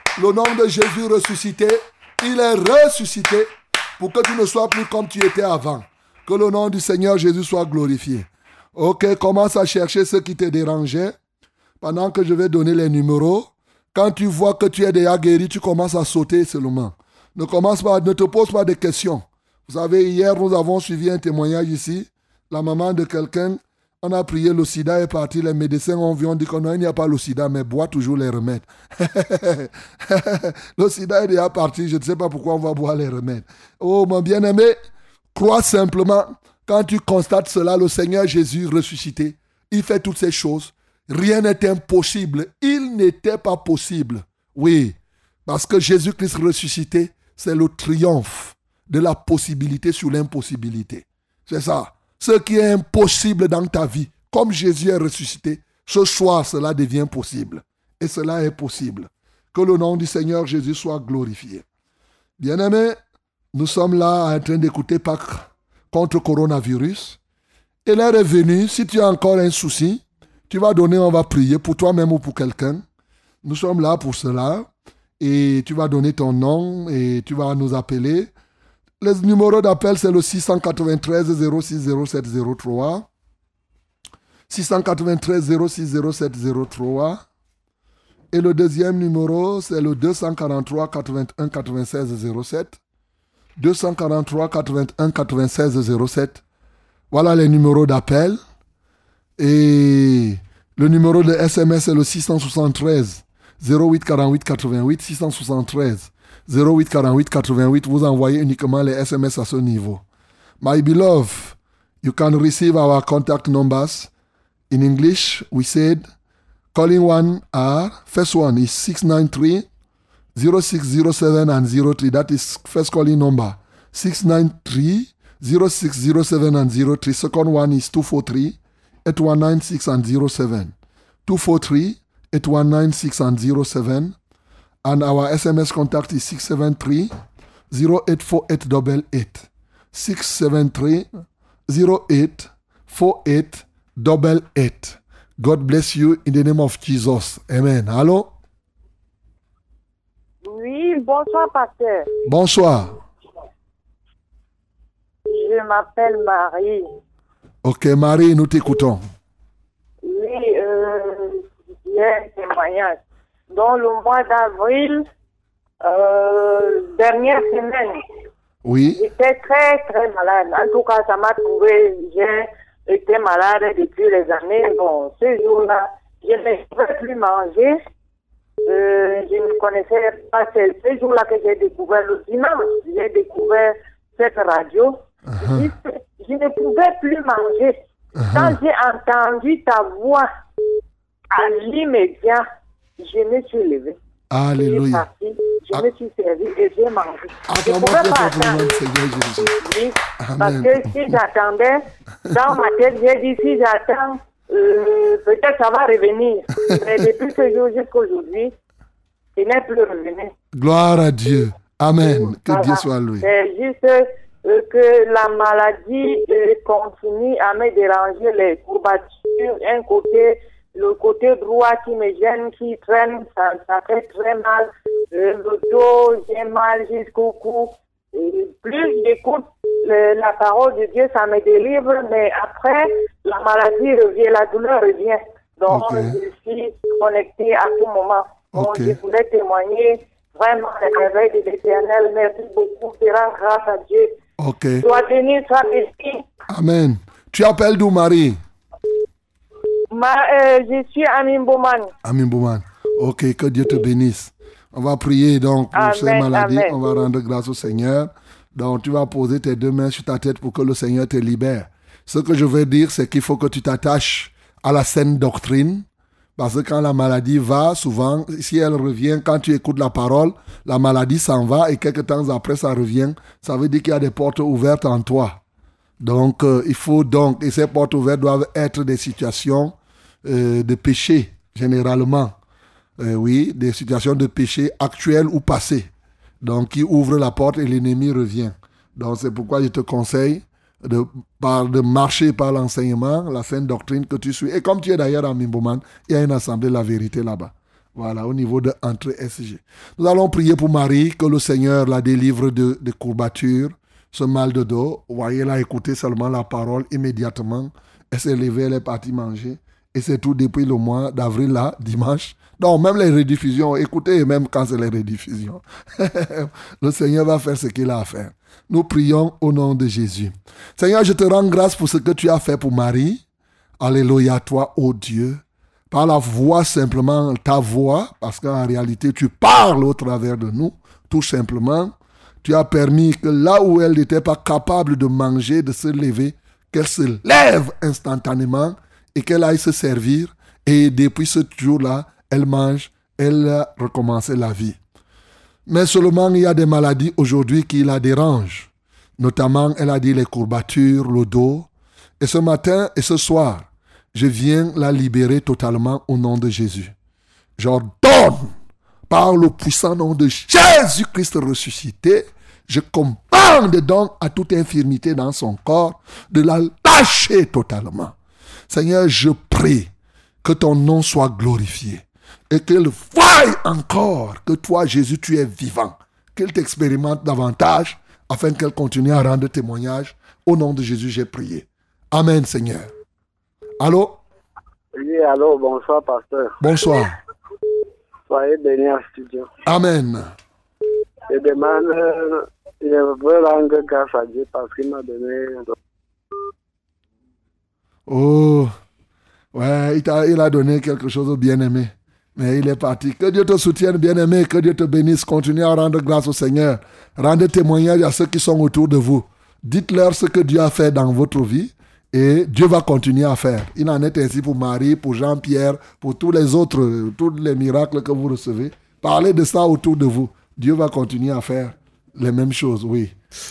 Le nom de Jésus ressuscité. Il est ressuscité pour que tu ne sois plus comme tu étais avant. Que le nom du Seigneur Jésus soit glorifié. Ok, commence à chercher ce qui te dérangeait. Pendant que je vais donner les numéros. Quand tu vois que tu es déjà guéri, tu commences à sauter seulement. Ne commence pas, ne te pose pas de questions. Vous savez, hier, nous avons suivi un témoignage ici. La maman de quelqu'un, on a prié, le sida est parti. Les médecins ont vu, on dit qu'il n'y a pas le sida, mais bois toujours les remèdes. le sida est déjà parti. Je ne sais pas pourquoi on va boire les remèdes. Oh, mon bien-aimé, crois simplement. Quand tu constates cela, le Seigneur Jésus ressuscité, il fait toutes ces choses. Rien n'est impossible. Il n'était pas possible. Oui, parce que Jésus-Christ ressuscité, c'est le triomphe de la possibilité sur l'impossibilité. C'est ça. Ce qui est impossible dans ta vie, comme Jésus est ressuscité, ce soir, cela devient possible. Et cela est possible. Que le nom du Seigneur Jésus soit glorifié. Bien-aimés, nous sommes là en train d'écouter Pâques contre coronavirus. Et l'heure est venue, si tu as encore un souci, tu vas donner, on va prier pour toi-même ou pour quelqu'un. Nous sommes là pour cela. Et tu vas donner ton nom et tu vas nous appeler. Les numéros d'appel, c'est le 693 06 07 03. 693 06 07 03. Et le deuxième numéro, c'est le 243 81 96 07. 243 81 96 07. Voilà les numéros d'appel. Et le numéro de SMS, c'est le 673 08 48 88 673 08 48 88. Vous envoyez uniquement les SMS à ce niveau. My beloved, you can receive our contact numbers. In English, we said calling one are first one is 693 0607 and 03. That is first calling number 693 0607 and 03. Second one is 243 8196 and 07. 243 8196 and 07. And our SMS contact is 673 084888. 673 084888. God bless you in the name of Jesus. Amen. Allô? Oui, bonsoir, pasteur. Bonsoir. Je m'appelle Marie. Ok, Marie, nous t'écoutons. Oui, euh, j'ai un témoignage. Dans le mois d'avril, euh, dernière semaine, Oui. j'étais très, très malade. En tout cas, ça m'a trouvé, j'ai été malade depuis les années. Bon, ce jour-là, je ne pouvais plus manger. Euh, je ne connaissais pas ce, ce jour-là que j'ai découvert le dimanche. J'ai découvert cette radio. Je, je ne pouvais plus manger. Quand j'ai entendu ta voix, à l'immédiat, je me suis levée. Je suis Alléluia. partie, je me suis servi et j'ai mangé. Je ne pouvais pas attendre. Oui, parce que si j'attendais, dans ma tête, j'ai dit si j'attends, euh, peut-être ça va revenir. Mais depuis ce jour jusqu'à aujourd'hui, il n'est plus revenu. Gloire à Dieu. Amen. Que Voilà. Dieu soit loué. C'est juste euh, que la maladie euh, continue à me déranger les courbatures. Un côté, le côté droit qui me gêne, qui traîne, ça, ça fait très mal. Le dos, j'ai mal jusqu'au cou. Plus j'écoute la parole de Dieu, ça me délivre, mais après, la maladie revient, la douleur revient. Donc, Ok. je suis connectée à tout moment. Donc, je voulais témoigner vraiment le réveil de l'éternel. Merci beaucoup. C'est grâce à Dieu. Ok. Sois béni, sois béni. Amen. Tu appelles d'où, Marie? Ma, euh, je suis Amin Bouman. Amin Bouman. Ok, que Dieu te bénisse. On va prier donc pour ces maladies. amen. On va rendre grâce au Seigneur. Donc, tu vas poser tes deux mains sur ta tête pour que le Seigneur te libère. Ce que je veux dire, c'est qu'il faut que tu t'attaches à la saine doctrine. Parce que quand la maladie va, souvent, si elle revient, quand tu écoutes la parole, la maladie s'en va et quelques temps après, ça revient. Ça veut dire qu'il y a des portes ouvertes en toi. Donc, euh, il faut donc, et ces portes ouvertes doivent être des situations euh, de péché, généralement. Euh, oui, des situations de péché actuelles ou passées. Donc, qui ouvrent la porte et l'ennemi revient. Donc, c'est pourquoi je te conseille de, marcher par l'enseignement, la sainte doctrine que tu suis. Et comme tu es d'ailleurs à Mimboman, il y a une assemblée de la vérité là-bas. Voilà, au niveau de Entrée SG. Nous allons prier pour Marie, que le Seigneur la délivre de, de courbatures, ce mal de dos. Vous voyez, elle a écouté seulement la parole immédiatement. Elle s'est levée, elle est partie manger. Et c'est tout depuis le mois d'avril, là, dimanche. Donc, même les rediffusions, écoutez, même quand c'est les rediffusions, le Seigneur va faire ce qu'il a à faire. Nous prions au nom de Jésus. Seigneur, je te rends grâce pour ce que tu as fait pour Marie. Alléluia, toi, ô Dieu. Par la voix, simplement ta voix, parce qu'en réalité, tu parles au travers de nous, tout simplement. Tu as permis que là où elle n'était pas capable de manger, de se lever, qu'elle se lève instantanément et qu'elle aille se servir. Et depuis ce jour-là, elle mange, elle a recommencé la vie. Mais seulement il y a des maladies aujourd'hui qui la dérangent. Notamment, elle a dit les courbatures, le dos. Et ce matin et ce soir, je viens la libérer totalement au nom de Jésus. J'ordonne par le puissant nom de Jésus-Christ ressuscité, je commande donc à toute infirmité dans son corps de la lâcher totalement. Seigneur, je prie que ton nom soit glorifié et qu'elle voie encore que toi, Jésus, tu es vivant. Qu'elle t'expérimente davantage afin qu'elle continue à rendre témoignage. Au nom de Jésus, j'ai prié. Amen, Seigneur. Allô? Oui, allô, bonsoir, pasteur. Bonsoir. Soyez bénis en studio. Amen. Je demande, euh, je veux rendre grâce à Dieu parce qu'il m'a donné Oh, ouais, il, t'a- il a donné quelque chose au bien-aimé. Mais il est parti. Que Dieu te soutienne, bien-aimé. Que Dieu te bénisse. Continuez à rendre grâce au Seigneur. Rendez témoignage à ceux qui sont autour de vous. Dites-leur ce que Dieu a fait dans votre vie. Et Dieu va continuer à faire. Il en est ainsi pour Marie, pour Jean-Pierre, pour tous les autres, tous les miracles que vous recevez. Parlez de ça autour de vous. Dieu va continuer à faire les mêmes choses, oui.